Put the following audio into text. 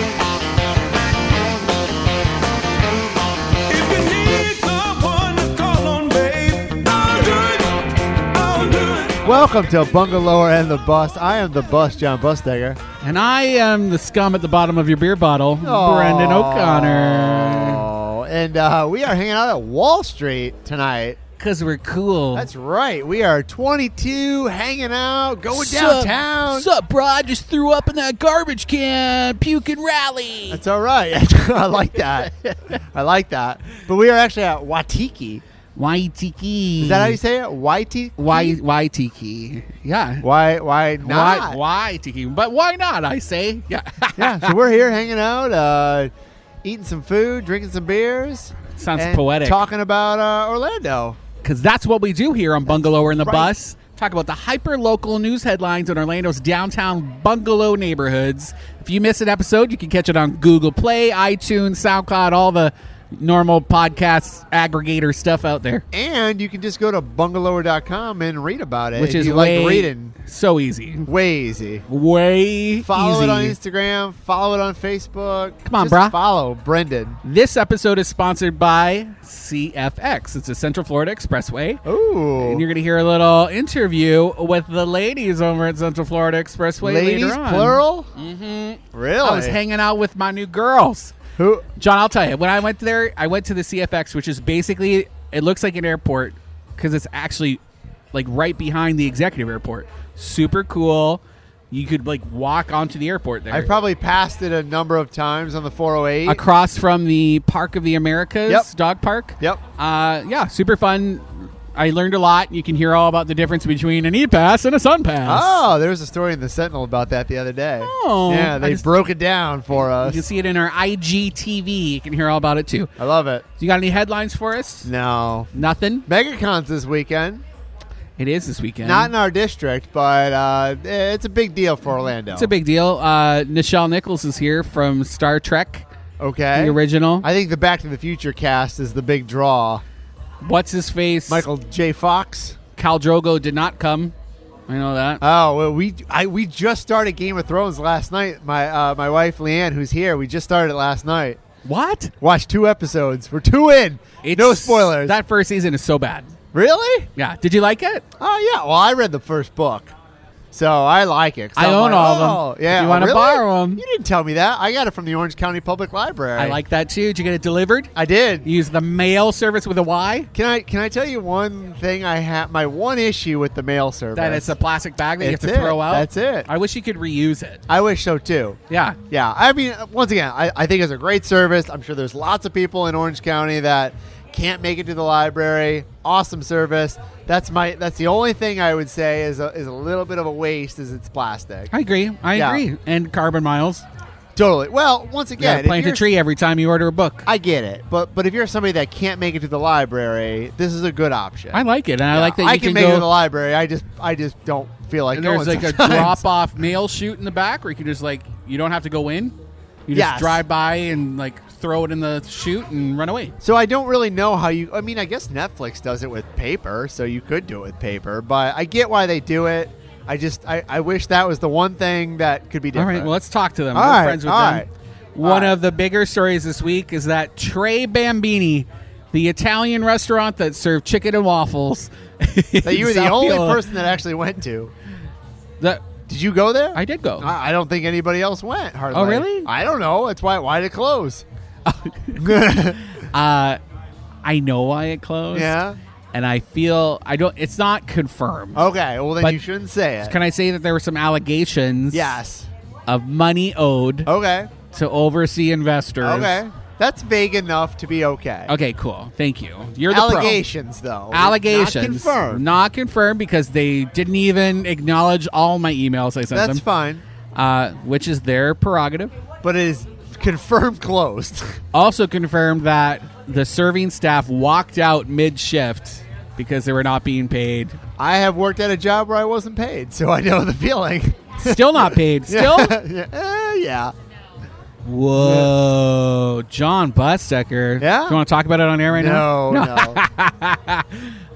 If you need someone to call on, babe, I'll do it. I'll do it. Welcome to Bungalow and the Bus. I am the bus, John Bustegger. And I am the scum at the bottom of your beer bottle, Aw. Brendan O'Connor. Oh, and uh, we are hanging out at Wall Street tonight. Because we're cool. That's right. We are 22, hanging out, going Sup- downtown. Sup, bro? I just threw up in that garbage can. Puke and rally. That's all right. I like that. I like that. But we are actually at Watiki. Waitiki. Is that how you say it? Waitiki? Why, why tiki? Yeah. Why? Why Why, not? why tiki? But why not? I say. Yeah. Yeah. So we're here hanging out, uh, eating some food, drinking some beers. Sounds and poetic. Talking about uh, Orlando. because that's what we do here on Bungalow or in the right. Bus. Talk about the hyper local news headlines in Orlando's downtown bungalow neighborhoods. If you miss an episode, you can catch it on Google Play, iTunes, SoundCloud, all the normal podcast aggregator stuff out there, And you can just go to bungalower.com and read about it. which if is you way like reading. so easy, Way easy. way Follow easy. it on Instagram. Follow it on Facebook. Come on, Just brah. Follow Brendan. This episode is sponsored by CFX. It's the Central Florida Expressway. And Ooh. you're going to hear a little interview with the ladies over at Central Florida Expressway Ladies, later on. plural? Mm-hmm. Really? I was hanging out with my new girls. Who? John, I'll tell you. When I went there, I went to the CFX, which is basically it looks like an airport because it's actually like right behind the executive airport. Super cool. You could like walk onto the airport there. I probably passed it a number of times on the 408. Across from the Park of the Americas Yep. dog park. Yep. Uh, yeah, super fun. I learned a lot. You can hear all about the difference between an e-pass and a sun pass. Oh, there was a story in the Sentinel about that the other day. Oh. yeah, I they just- broke it down for You can us. see it in our IGTV. You can hear all about it too. I love it. You got any headlines for us? No, Nothing. MegaCon's this weekend. It is this weekend. Not in our district, but uh, it's a big deal for Orlando. It's a big deal. Uh, Nichelle Nichols is here from Star Trek, okay. the original. I think the Back to the Future cast is the big draw. What's his face? Michael J. Fox. Cal Drogo did not come. I know that. Oh well, we I we just started Game of Thrones last night. My uh, my wife Leanne, who's here, we just started it last night. what? Watched two episodes. We're two in. no spoilers. That first season is so bad. really? Yeah. Did you like it? Oh yeah. Well, I read the first book, so I like it. 'Cause I I'm own like, all of "Oh, them. Yeah. If you wanna Oh, really? borrow 'em." You didn't tell me that. I got it from the Orange County Public Library. I like that too. Did you get it delivered? I did. You use the mail service with a Y? Can I can I tell you one thing? I have my one issue with the mail service. That it's a plastic bag that you That's have to it. throw out? That's it. I wish you could reuse it. I wish so too. Yeah. Yeah, I mean, once again, I, I think it's a great service. I'm sure there's lots of people in Orange County that can't make it to the library. Awesome service. That's my. That's the only thing I would say is a, is a little bit of a waste. Is it's plastic. I agree. I Yeah. agree. And carbon miles. Totally. Well, once You again, gotta if plant a you're- tree every time you order a book. I get it, but but if you're somebody that can't make it to the library, this is a good option. I like it. And I Yeah, like that you I can, make go it to the library. I just I just don't feel like And going there's like sometimes. a drop off mail chute in the back where you can just like you don't have to go in. You just Yes. drive by and like throw it in the chute and run away. So I don't really know how you. I mean, I guess Netflix does it with paper, so you could do it with paper. But I get why they do it. I just I, I wish that was the one thing that could be All different. right, well let's talk to them. All We're right, friends with all them. right, One all of the bigger stories this week is that Trey Bambini, the Italian restaurant that served chicken and waffles, that you were in the South only Villa, person that actually went to. that Did you go there? I did go. I, I don't think anybody else went. Hardly. Oh, really? I don't know. That's why why did it close? Uh, I know why it closed. Yeah. and I feel I don't. It's not confirmed. Okay. Well, then But- you shouldn't say it. Can I say that there were some allegations? yes. of money owed Okay. to oversee investors. Okay. That's vague enough to be okay. Okay, cool. Thank you. You're the pro. Allegations, though. Allegations. Not confirmed. Not confirmed because they didn't even acknowledge all my emails I sent That's them, fine. uh, which is their prerogative. but it is confirmed closed. Also confirmed that the serving staff walked out mid shift because they were not being paid. I have worked at a job where I wasn't paid, so I know the feeling. Still not paid. Still? yeah. eh, yeah. Whoa. John Buttsucker. Yeah? Do you want to talk about it on air right now? No, no.